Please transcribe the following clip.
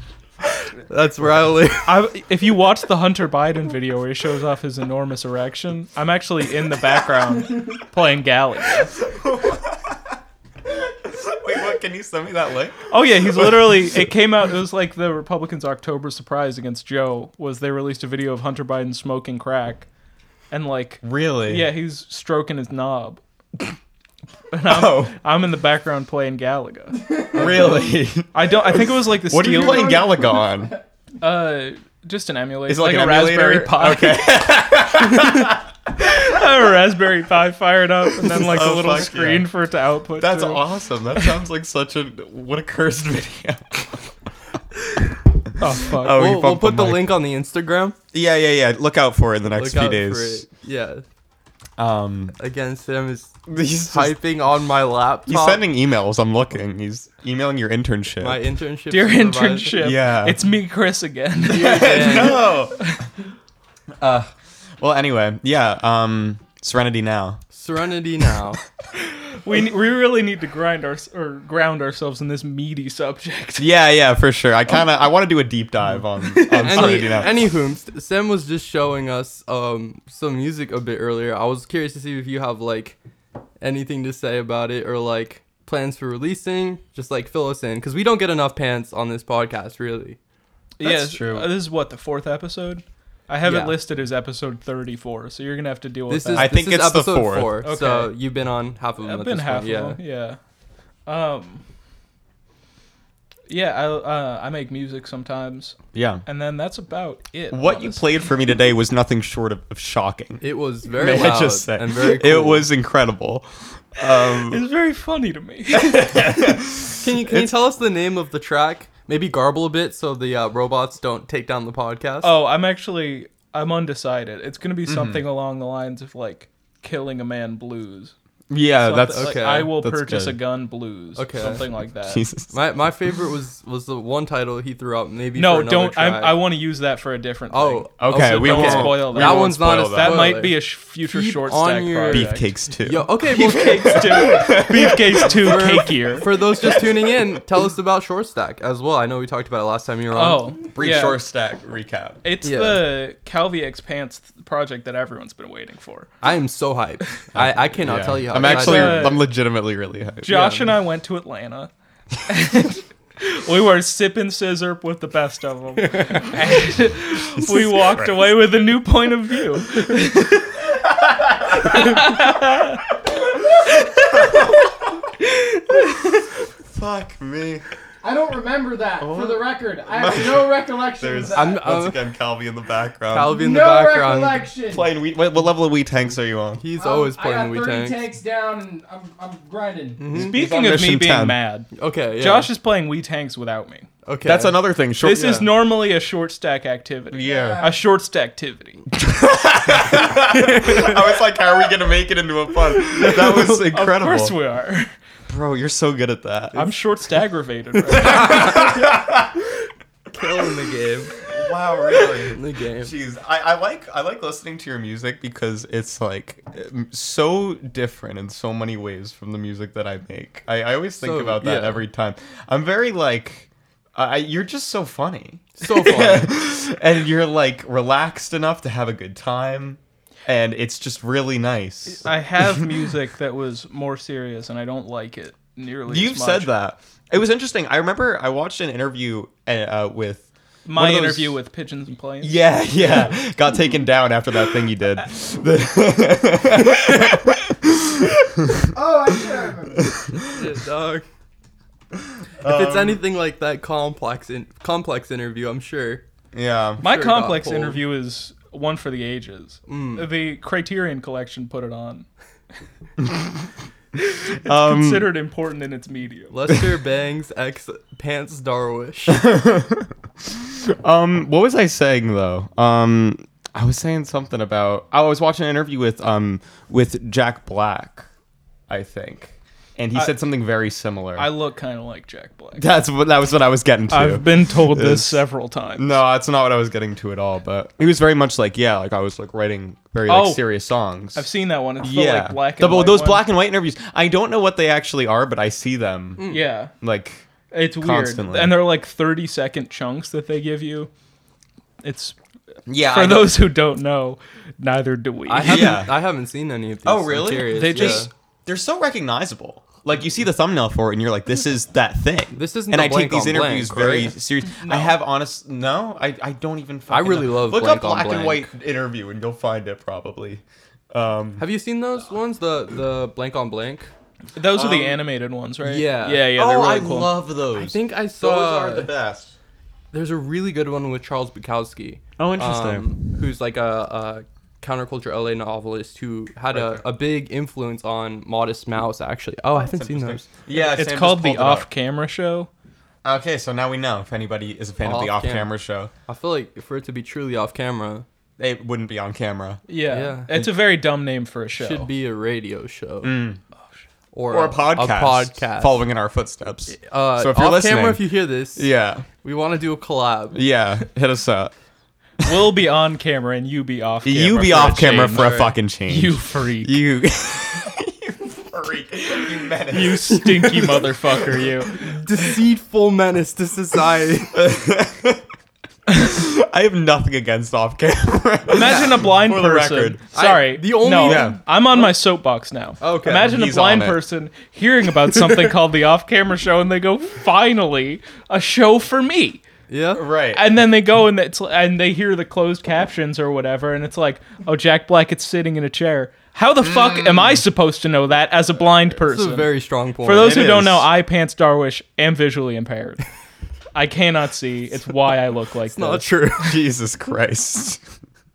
That's where I live. I, if you watch the Hunter Biden video where he shows off his enormous erection, I'm actually in the background playing galley. Wait, what? Can you send me that link? Oh yeah, he's literally. It came out. It was like the Republicans' October surprise against Joe was they released a video of Hunter Biden smoking crack, and like Really? yeah, he's stroking his knob. And I'm, Oh. I'm in the background playing Galaga. Really? I don't. I think it was like the what are you Steel- playing Galaga on? Uh, just an emulator. Is it like, a an emulator? Raspberry Pi. Okay. a Raspberry Pi fired up, and then like a Oh, little fuck screen yeah. for it to output. That's to. awesome. That sounds like such a what a cursed video. Oh fuck. Oh, we'll, you we'll bumped the put the mic. link on the Instagram. Yeah, yeah, yeah. Look out for it in the Look next few out days. for it. Yeah. Um, against him is he's just- typing on my laptop. he's sending emails. I'm looking. He's emailing your internship. my internship. Dear supervisor. internship. Yeah. It's me, Chris, again. no. uh, well, anyway, yeah. Um, Serenity now. Serenity now. we, we really need to grind our or ground ourselves in this meaty subject. Yeah, yeah, for sure. I kind of I want to do a deep dive on, on Any, Serenity now. anywho, S- Sam was just showing us um some music a bit earlier. I was curious to see if you have like anything to say about it or like plans for releasing. Just like fill us in because we don't get enough pants on this podcast, really. That's true. uh, This is what the fourth episode. I have Yeah. it listed as episode thirty-four, so you're gonna have to deal with This that. is I this think is it's the episode fourth. four. So Okay. you've been on half of them. I've at been this half point, yeah. of them. Yeah. Um. Yeah, I uh, I make music sometimes, yeah. and then that's about it. What you honestly. played for me today was nothing short of, of shocking. It was very May loud I just say and very. it cool. was incredible. Um, It's very funny to me. Can you can you tell us the name of the track? Maybe garble a bit so the uh, robots don't take down the podcast. oh, I'm actually I'm undecided. It's gonna be something along the lines of like killing a man blues. yeah, that's Something like, okay, I will that's purchase good. a gun blues. Okay. Something like that. Jesus. My my favorite was was the one title he threw out. Maybe for No, another don't. I'm, track. I want to use that for a different. oh thing. Okay, also we don't won't spoil spoil that. that. That one's not a Spoil that that. might be a sh- future Keep short on stack your- project. Beefcakes too. Yo, okay, well, Beefcakes too. Beefcakes too. Cakier. for those just tuning in, tell us about Short Stack as well. I know we talked about it last time you were Oh, on. Brief yeah. short stack recap. It's Yeah. the Calvi X Pants th- project that everyone's been waiting for. I am so hyped. I, I cannot Yeah. tell you how. I'm actually, Uh, I'm legitimately really hyped. Josh Yeah. and I went to Atlanta. and we were sipping scissor with the best of them. And we walked Christ. away with a new point of view. Fuck me. I don't remember that. For the record, I have no recollection of There's that. I'm- once uh, again Calvi in the background. Calvi in the no background. recollection. playing wheat. What, what level of wheat tanks are you on? He's Um, always I playing got Wii 30 Tanks. takes down. and I'm I'm grinding. Speaking on of me mission being 10. mad, Okay, yeah. Josh is playing Wii Tanks without me. Okay, That's another thing. Short. This is Yeah. normally a short stack activity. Oh, Yeah. A short stack activity. I was like, how are we gonna make it into a pun? That was Of incredible. course we are. Bro, you're so good at that. I'm short aggravated. Right? killing the game. wow, really. The game. Jeez, I, I like I like listening to your music because it's like um, so different in so many ways from the music that I make. I, I always think So, about that yeah. every time. I'm very like, I, I- you're just so funny, So fun. and you're like relaxed enough to have a good time, and it's just really nice. I have music that was more serious, and I don't like it nearly. You've as much. said that. It was interesting. I remember I watched an interview uh, uh, with My one of those- interview with pigeons and planes. Yeah, yeah. Got taken down after that thing you did. Oh, I should remember. Shit, dog. if Um, it's anything like that complex in- complex interview, I'm sure. yeah. My Sure got complex pulled. interview is one for the ages. Mm. The Criterion Collection put it on. it's Mm. Um, considered important in its medium. Lester Bangs X Pants Darwish. Um, what was I saying though? Um, I was saying something about oh, I was watching an interview with um with Jack Black, I think, and he Uh, said something very similar. I look kind of like Jack Black. that's what that was what I was getting to. I've been told this Yes. several times. no, that's not what I was getting to at all. But he was very much like, yeah, like I was like writing very like Oh. serious songs. I've seen that one. It's the yeah, like black and The- white those one. black and white interviews. I don't know what they actually are, but I see them Yeah, like it's weird. Constantly. And they're like thirty second chunks that they give you. It's yeah. for those who don't know, neither do we. I haven't Yeah. I haven't seen any of these. Oh, I'm really? curious, They yeah. just- they're so recognizable. Like you see the thumbnail for it, and you're like, "This is that thing." This isn't And a I take blank these on interviews blank, very right? serious. I have honest. No, I, I don't even. Fucking really know. love look blank up on black and white blank. interview, and you'll find it probably. Um, Have you seen those ones? The the blank on blank. Those are Um, the animated ones, right? yeah. yeah, yeah. They're oh, really I cool. love those. I think I those saw. are the best. there's a really good one with Charles Bukowski. Oh, interesting. um, who's like a, a counterculture LA novelist who had a, a big influence on Modest Mouse. Actually, oh, I haven't seen those. Yeah, Sam it's just called the pulled it up. off-camera show. Okay, so now we know if anybody is a fan of the Off-cam. off-camera show. I feel like for it to be truly off camera, they wouldn't be on camera. Yeah. Yeah. It's a very dumb name for a show. Should be a radio show or, Or a podcast, A podcast. following in our footsteps. Uh, so if you're off listening, camera, if you hear this, yeah, we want to do a collab. yeah, hit us up. we'll be on camera and you be off camera. you be for a off camera change. for a fucking change. You freak. You, you, you freak. You menace. stinky motherfucker, you. Deceitful menace to society. I have nothing against off camera. Imagine a blind For the person. record. I- Sorry. the only- No, Yeah. I'm on my soapbox now. Okay. Imagine a He's blind on it. person hearing about something called the off camera show and they go, finally, a show for me. yeah. right. And then they go and it's and they hear the closed captions or whatever, and it's like, oh, Jack Black, it's sitting in a chair. How the fuck am Mm. I supposed to know that as a blind This is person? a very strong point. For those It who don't is. know, I pants Darwish am visually impaired. I cannot see. It's why I look like not this. true. Jesus Christ.